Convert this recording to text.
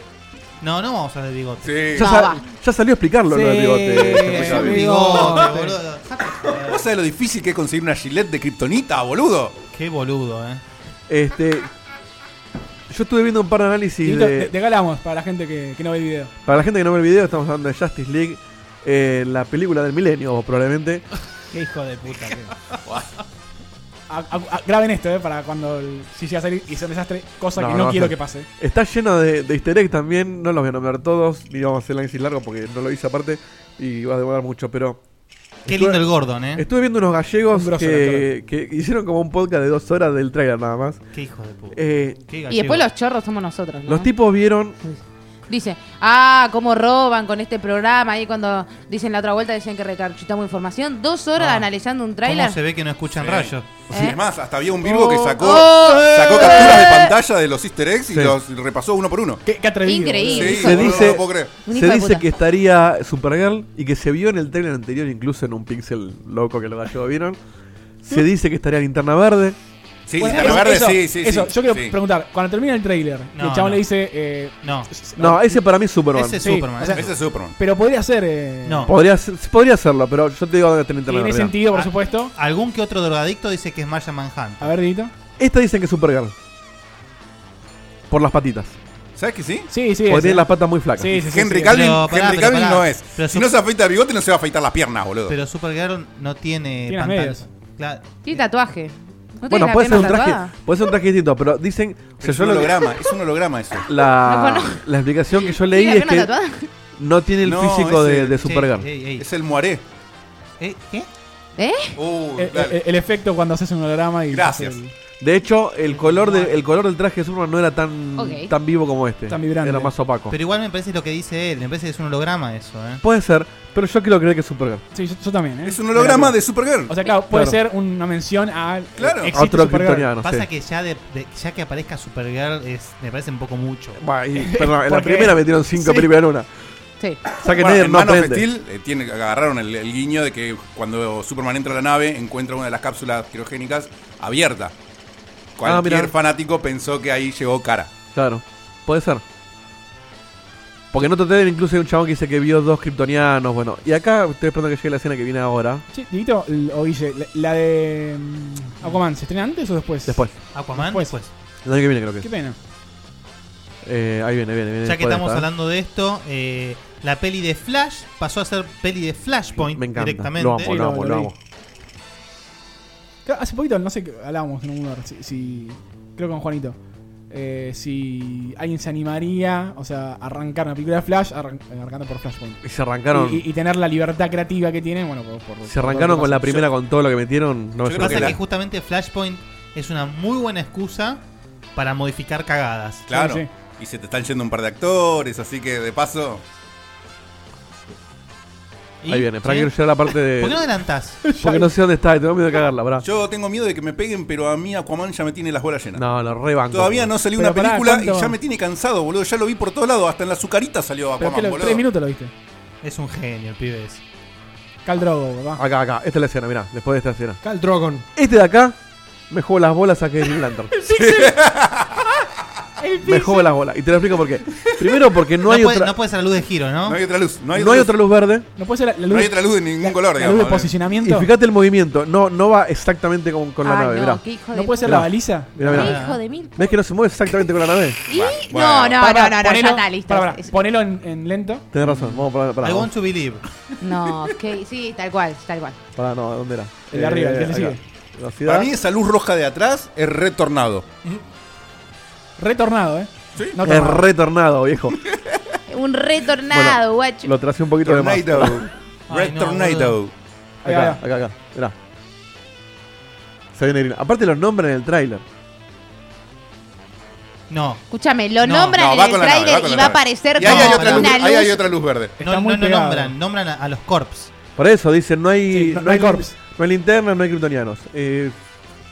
No, no vamos a hablar de bigote. Sí. Ya, No, sa- va. ya salió a explicarlo lo del bigote. sí, sí. Bigote, boludo. este, ¿Vos sabés lo difícil que es conseguir una gilet de kriptonita, boludo? Qué boludo, eh. Este, yo estuve viendo un par de análisis Dieguito, de, te- te galamos para la gente que, que no ve el video. Para la gente que no ve el video, estamos hablando de Justice League, eh, la película del milenio probablemente. Qué hijo de puta. que- A- a- a- graben esto, eh, para cuando el- si llega a salir y sea un desastre, cosa No, que no no, va a quiero ser. que pase. Eh, Está lleno de, de easter eggs también, no los voy a nombrar todos, ni vamos a hacer el análisis largo porque no lo hice aparte y va a demorar mucho, pero Qué lindo el Gordon, eh. estuve viendo unos gallegos Un grosso, que, que hicieron como un podcast de dos horas del trailer nada más. Qué hijo de puta. Eh, Qué Y después gallego. los chorros somos nosotros, ¿no? Los tipos vieron Dice, ah, cómo roban con este programa. Ahí cuando dicen la otra vuelta decían que recarchutamos información. Dos horas Ah. analizando un ¿Cómo tráiler. se ve que no escuchan Sí. rayos? Sí, es más, hasta había un Virgo que sacó, Oh, eh. sacó capturas de pantalla de los easter eggs y los repasó uno por uno. Qué, atrevido. Increíble. Sí, se boludo, no dice, lo puedo creer. Un se hijo de dice puta. que estaría Supergirl y que se vio en el trailer anterior, incluso en un pixel loco que lo gallegos vieron. Se dice que estaría Linterna Verde. Sí, Bueno, Linterna Verde, eso, sí, sí, Eso, sí, yo quiero sí. preguntar, cuando termina el trailer, No, el chabón no. le dice. eh, No. No, ese para mí es Superman. Ese es Sí, Superman. o sea, Ese es Superman. Pero podría ser. eh, No. Podría, ser- podría hacerlo, pero yo te digo dónde está Linterna Tiene Verde. sentido, por Ah. supuesto. Algún que otro drogadicto dice que es Maya Manhunt. Ah, A ver, Didito. Esta dicen que es Supergirl. Por las patitas. ¿Sabes que sí? Sí, sí. Porque ese. tiene las patas muy flacas. Sí, sí, sí. Henry sí. Calvin, Pero, pará, Henry pero, Calvin pará. no es. Pero si su- no se afeita el bigote, no se va a afeitar las piernas, boludo. Pero Supergirl no tiene Tiene las medias. Claro. Tiene tatuaje. ¿No Bueno, tenés la puede ser, un pierna traje, tatuada? puede ser un traje distinto, pero dicen. o sea, es yo un lo que- holograma, es un holograma eso. la, No conozco. la explicación que yo ¿Tiene leí la es pierna que tatuada? no tiene el No, físico ese- de, de Che, Supergirl. ey, ey. Es el moaré. Eh, ¿Qué? ¿Eh? Uh, Eh, dale. eh, el efecto cuando haces un holograma y. Gracias. hace el- De hecho, el color, de- el color del traje de Superman no era tan, Ok. tan vivo como este. Tan vibrante. Era más opaco. Pero igual me parece lo que dice él. Me parece que es un holograma eso, ¿eh? Puede ser, pero yo quiero creer que es Supergirl. Sí, yo, yo también, ¿eh? Es un holograma de Supergirl. O sea, claro, puede Claro. ser una mención a. Claro. existe Otro Supergirl. kryptoniano, Pasa sí. que ya, de, de- ya que aparezca Supergirl es, me parece un poco mucho. Bah, y- perdón, en la Porque- primera metieron cinco Sí. películas en una. Sí. O sea que Bueno, Snyder en no Man of aprende. Steel eh, tiene, agarraron el, el guiño de que cuando Superman entra a la nave encuentra una de las cápsulas criogénicas abierta. Cualquier Ah, mirá. fanático pensó que ahí llegó cara. Claro, puede ser. Porque no te trailer incluso hay un chabón que dice que vio dos kryptonianos, bueno. Y acá estoy esperando que llegue la escena que viene ahora. Che, Didito, l- o Guille, la, la de. mm, Aquaman, ¿se estrena antes o después? Después. Aquaman Después. después. El año que viene creo que Qué es. pena. Eh, ahí viene, viene, viene. Ya que después de estamos esta, ¿eh? hablando de esto, eh, la peli de Flash pasó a ser peli de Flashpoint Me encanta. directamente. Lo amo, Sí, lo lo- amo, lo lo vi. amo. Claro, Hace poquito, no sé, qué hablábamos en un lugar, si, si- creo con Juanito, eh, si alguien se animaría, o sea, a arrancar una película de Flash, arran- arrancando por Flashpoint. Y se arrancaron, Y, y- y tener la libertad creativa que tienen, bueno, por... por- se por lo arrancaron que con la pasa. primera con todo lo que metieron. No me yo creo Pasa la- que justamente Flashpoint es una muy buena excusa para modificar cagadas. Claro. Sí, sí. Y se te están yendo un par de actores, así que de paso. Y- Ahí viene, para ¿sí? que llegue la parte de... ¿Por qué no adelantás? Porque no sé dónde está, y tengo miedo de cagarla, ¿verdad? Yo tengo miedo de que me peguen, pero a mí Aquaman ya me tiene las bolas llenas. No, lo rebanco. Todavía no salió Pero una pará, película ¿cuánto? y ya me tiene cansado, boludo. Ya lo vi por todos lados, hasta en la azucarita salió Pero que Aquaman, lo- boludo. tres minutos lo viste. Es un genio el pibe ese. Cal Drogo, papá. Acá, acá, esta es la escena, mirá, después de esta escena. Cal Drogon. Este de acá, me juego las bolas a Kevin Lantern. El me pixel. juego las bolas. Y te lo explico por qué. Primero porque no, No, hay puede, otra... no puede ser la luz de giro, ¿no? No hay otra luz. No hay, no hay otra luz verde. No puede ser la, la luz... No hay otra luz de ningún la- color, la digamos. luz de boludo. Y posicionamiento. fíjate el movimiento, no, no va exactamente con, con la Ah, nave, no, mirá. qué hijo de ¿No puede ser Mirá. la baliza? Mirá, puta. mirá. Qué Mirá. hijo de mil. ¿Ves que no se mueve exactamente con la nave? Y- No, Bueno. no, Pará, no, pará, no, no, ponelo- ya está, listo. pará, pará, Es- ponelo en, en lento. Tenés razón, vamos para, para, I vamos. want to believe. No, que sí, tal cual, tal cual. para no, ¿dónde era? Eh, El de arriba, el que le acá. sigue. Velocidad. Para mí esa luz roja de atrás es retornado. Retornado, ¿eh? Sí. No es tornado. retornado, viejo. Un retornado, guacho. Lo tracé un poquito de más. Tornado. Ay, Red no, Tornado. Ahí va, Acá, ahí acá, acá. Mirá. Se viene Green. Aparte los nombran en el tráiler. No, Escúchame, lo No, nombran No, en va el con la nave, tráiler con y la va a nave. aparecer Y ahí hay como otra luz, una ahí hay luz. otra luz verde. Está no, muy no, no pegado. nombran, nombran a, a los corps. Por eso dicen, no hay, Sí, no- no, no hay hay, lin- corps. no hay linternas, no hay kryptonianos. Eh,